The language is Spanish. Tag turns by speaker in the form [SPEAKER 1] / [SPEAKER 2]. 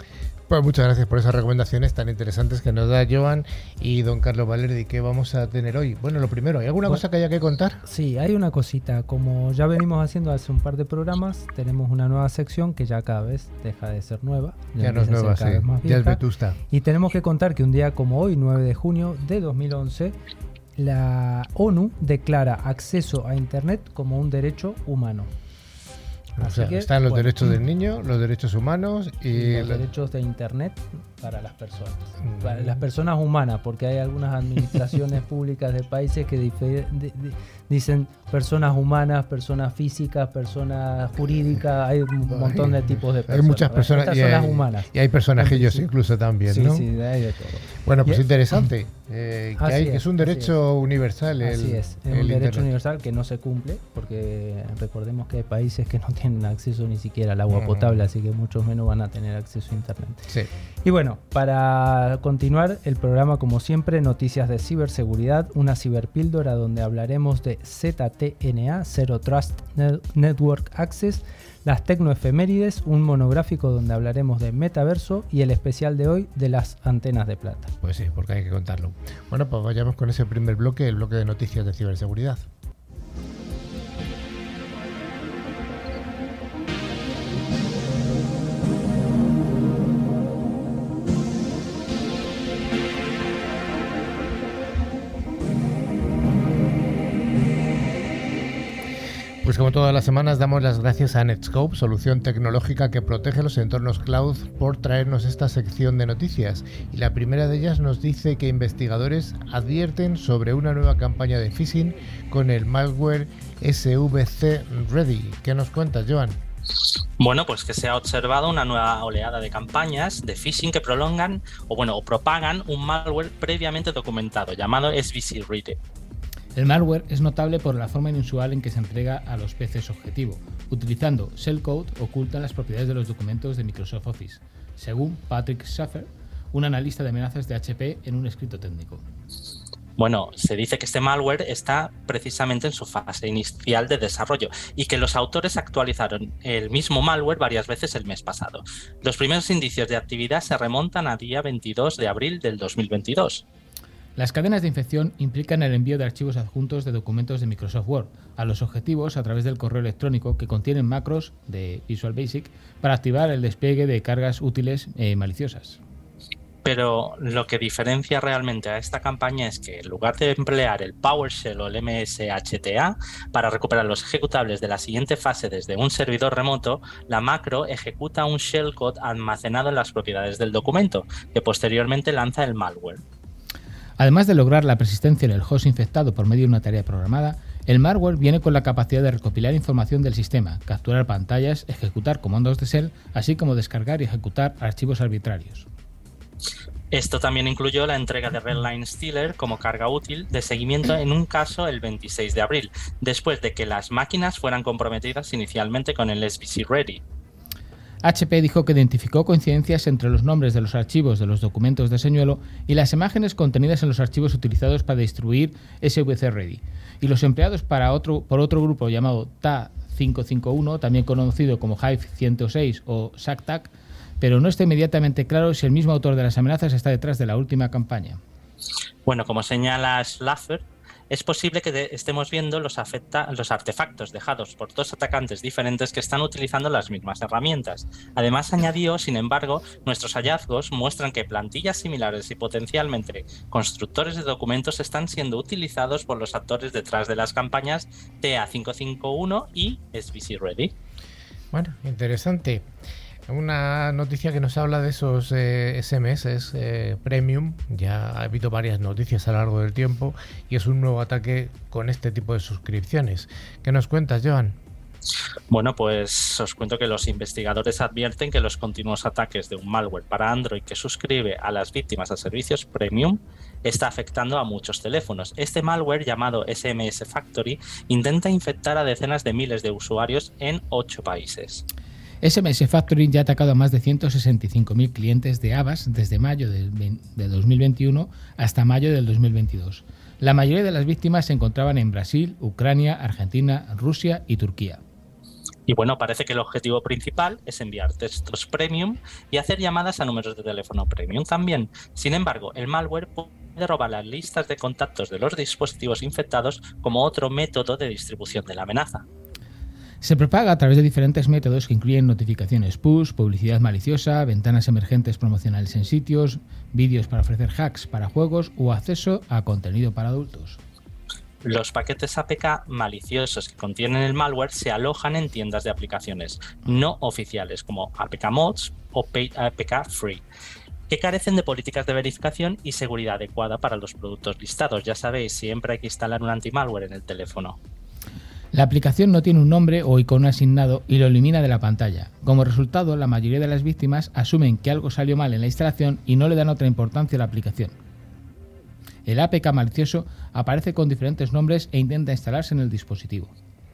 [SPEAKER 1] Pues muchas gracias por esas recomendaciones tan interesantes que nos da Joan y don Carlos Valerdi. ¿Qué vamos a tener hoy? Bueno, lo primero, ¿hay alguna cosa que haya que contar?
[SPEAKER 2] Sí, hay una cosita. Como ya venimos haciendo hace un par de programas, tenemos una nueva sección que ya cada vez deja de ser nueva.
[SPEAKER 1] Ya, no es nueva, sí. Ya es vetusta.
[SPEAKER 2] Y tenemos que contar que un día como hoy, 9 de junio de 2011, la ONU declara acceso a Internet como un derecho humano
[SPEAKER 1] están los derechos del niño, los derechos humanos y,
[SPEAKER 2] los derechos de Internet para las personas. Para las personas humanas, porque hay algunas administraciones públicas de países que dicen personas humanas, personas físicas, personas jurídicas, hay un montón de tipos de personas.
[SPEAKER 1] Hay muchas personas, y hay, humanas. Y hay personajillos incluso también, ¿no?
[SPEAKER 2] Sí, hay de todo.
[SPEAKER 1] Bueno, pues interesante. Eh, que, hay, es, un derecho universal.
[SPEAKER 2] Así es, es un derecho universal que no se cumple, porque recordemos que hay países que no tienen acceso ni siquiera al agua potable, así que muchos menos van a tener acceso a Internet.
[SPEAKER 1] Sí.
[SPEAKER 2] Y bueno, para continuar el programa, como siempre, noticias de ciberseguridad, una ciberpíldora donde hablaremos de ZTNA, Zero Trust Network Access, las tecnoefemérides, un monográfico donde hablaremos de metaverso y el especial de hoy de las antenas de plata.
[SPEAKER 1] Pues sí, porque hay que contarlo. Bueno, pues vayamos con ese primer bloque, el bloque de noticias de ciberseguridad. Pues como todas las semanas damos las gracias a Netscope, solución tecnológica que protege los entornos cloud, por traernos esta sección de noticias. Y la primera de ellas nos dice que investigadores advierten sobre una nueva campaña de phishing con el malware SVC Ready. ¿Qué nos cuentas, Joan?
[SPEAKER 3] Bueno, pues que se ha observado una nueva oleada de campañas de phishing que prolongan o bueno, o propagan un malware previamente documentado llamado SVC Ready.
[SPEAKER 4] El malware es notable por la forma inusual en que se entrega a los PCs objetivo. Utilizando shellcode oculta las propiedades de los documentos de Microsoft Office. según Patrick Schaffer, un analista de amenazas de HP en un escrito técnico.
[SPEAKER 3] Bueno, se dice que este malware está precisamente en su fase inicial de desarrollo y que los autores actualizaron el mismo malware varias veces el mes pasado. Los primeros indicios de actividad se remontan a día 22 de abril del 2022.
[SPEAKER 4] Las cadenas de infección implican el envío de archivos adjuntos de documentos de Microsoft Word a los objetivos a través del correo electrónico que contienen macros de Visual Basic para activar el despliegue de cargas útiles eh, maliciosas.
[SPEAKER 3] Pero lo que diferencia realmente a esta campaña es que en lugar de emplear el PowerShell o el MSHTA para recuperar los ejecutables de la siguiente fase desde un servidor remoto, la macro ejecuta un shellcode almacenado en las propiedades del documento, que posteriormente lanza el malware.
[SPEAKER 4] Además de lograr la persistencia en el host infectado por medio de una tarea programada, el malware viene con la capacidad de recopilar información del sistema, capturar pantallas, ejecutar comandos de shell, así como descargar y ejecutar archivos arbitrarios.
[SPEAKER 3] Esto también incluyó la entrega de Redline Stealer como carga útil de seguimiento en un caso el 26 de abril, después de que las máquinas fueran comprometidas inicialmente con el SBC Ready.
[SPEAKER 4] HP dijo que identificó coincidencias entre los nombres de los archivos de los documentos de señuelo y las imágenes contenidas en los archivos utilizados para distribuir SVC Ready, y los empleados para otro, por otro grupo llamado TA551, también conocido como Hive 106 o SACTAC, pero no está inmediatamente claro si el mismo autor de las amenazas está detrás de la última campaña.
[SPEAKER 3] Bueno, como señala Schlaffer, es posible que estemos viendo los, los, artefactos dejados por dos atacantes diferentes que están utilizando las mismas herramientas. Además, añadió, sin embargo, nuestros hallazgos muestran que plantillas similares y potencialmente constructores de documentos están siendo utilizados por los actores detrás de las campañas TA551 y SBC Ready.
[SPEAKER 1] Bueno, interesante. Una noticia que nos habla de esos SMS eh, eh, premium. Ya ha habido varias noticias a lo largo del tiempo y es un nuevo ataque con este tipo de suscripciones. ¿Qué nos cuentas, Joan?
[SPEAKER 3] Bueno, pues os cuento que los investigadores advierten que los continuos ataques de un malware para Android que suscribe a las víctimas a servicios premium está afectando a muchos teléfonos. Este malware llamado SMS Factory intenta infectar a decenas de miles de usuarios en ocho países.
[SPEAKER 4] SMS Factory ya ha atacado a más de 165.000 clientes de Avas desde mayo de 2021 hasta mayo del 2022. La mayoría de las víctimas se encontraban en Brasil, Ucrania, Argentina, Rusia y Turquía.
[SPEAKER 3] Y bueno, parece que el objetivo principal es enviar textos premium y hacer llamadas a números de teléfono premium también. Sin embargo, el malware puede robar las listas de contactos de los dispositivos infectados como otro método de distribución de la amenaza.
[SPEAKER 4] Se propaga a través de diferentes métodos que incluyen notificaciones push, publicidad maliciosa, ventanas emergentes promocionales en sitios, vídeos para ofrecer hacks para juegos o acceso a contenido para adultos.
[SPEAKER 3] Los paquetes APK maliciosos que contienen el malware se alojan en tiendas de aplicaciones no oficiales como APK Mods o APK Free que carecen de políticas de verificación y seguridad adecuada para los productos listados. Ya sabéis, siempre hay que instalar un anti-malware en el teléfono.
[SPEAKER 4] La aplicación no tiene un nombre o icono asignado y lo elimina de la pantalla. Como resultado, la mayoría de las víctimas asumen que algo salió mal en la instalación y no le dan otra importancia a la aplicación. El APK malicioso aparece con diferentes nombres e intenta instalarse en el dispositivo.